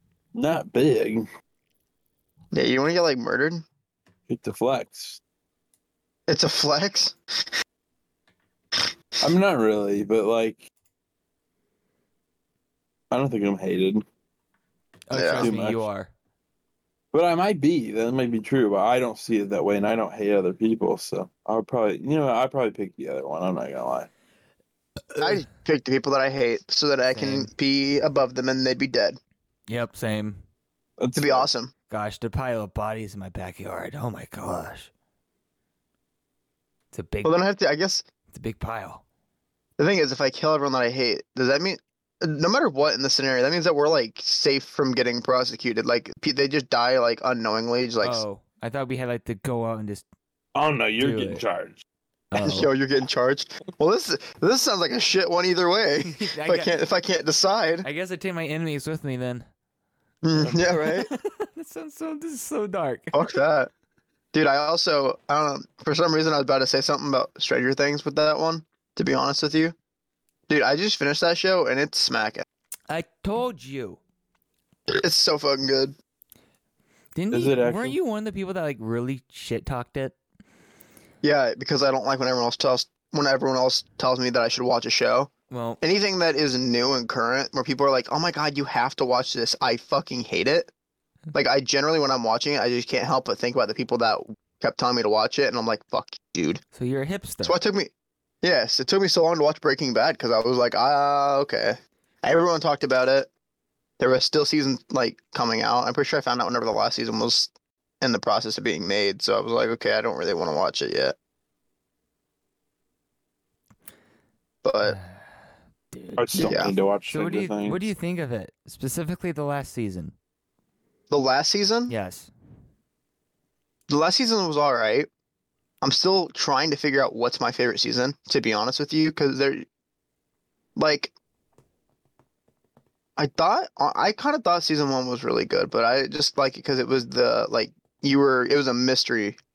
not big. Yeah. You want to get like murdered? It deflects. It's a flex. I'm not really, but like, I don't think I'm hated. Oh, Yeah. trust Too me, much. you are. But I might be. That might be true, but I don't see it that way, and I don't hate other people. So I would probably, you know, I probably pick the other one. I'm not gonna lie. I just pick the people that I hate so that I can Uh, Same. be above them and they'd be dead. Yep, same. That's To be awesome. Gosh, the pile of bodies in my backyard. Oh my gosh. It's a big Well, then I have to. I guess it's a big pile. The thing is, if I kill everyone that I hate, does that mean, no matter what in the scenario, that means that we're like safe from getting prosecuted? Like pe- they just die like unknowingly, just like s- oh, I thought we had like to go out and just Oh no, you're Do getting it. charged. yo, oh. you're getting charged. Well, this this sounds like a shit one either way. I, If I, gu- can't if I can't decide, I guess I take my enemies with me then. Mm, yeah, right. that sounds so this is so dark. Fuck that, dude. I also I don't know. For some reason, I was about to say something about Stranger Things with that one. To be honest with you, dude, I just finished that show and it's smack. I told you. It's so fucking good. Didn't Is you, it actually- weren't you one of the people that like really shit talked it? Yeah, because I don't like when everyone else tells when everyone else tells me that I should watch a show. Well, anything that is new and current where people are like, "Oh my god, you have to watch this." I fucking hate it. Like I generally when I'm watching it, I just can't help but think about the people that kept telling me to watch it and I'm like, "Fuck, dude." so you're a hipster. That's why it took me Yes, it took me so long to watch Breaking Bad cuz I was like, "Ah, okay." Everyone talked about it. There was still season like coming out. I'm pretty sure I found out whenever the last season was in the process of being made, so I was like, "Okay, I don't really want to watch it yet." But Dude. I just don't Yeah. need to watch So what do you Stranger Things. what do you think of it? Specifically the last season. the last season? Yes. the last season was all right. I'm still trying to figure out what's my favorite season, to be honest with you, because they're like I thought I kind of thought season one was really good, but I just like it because it was the like you were it was a mystery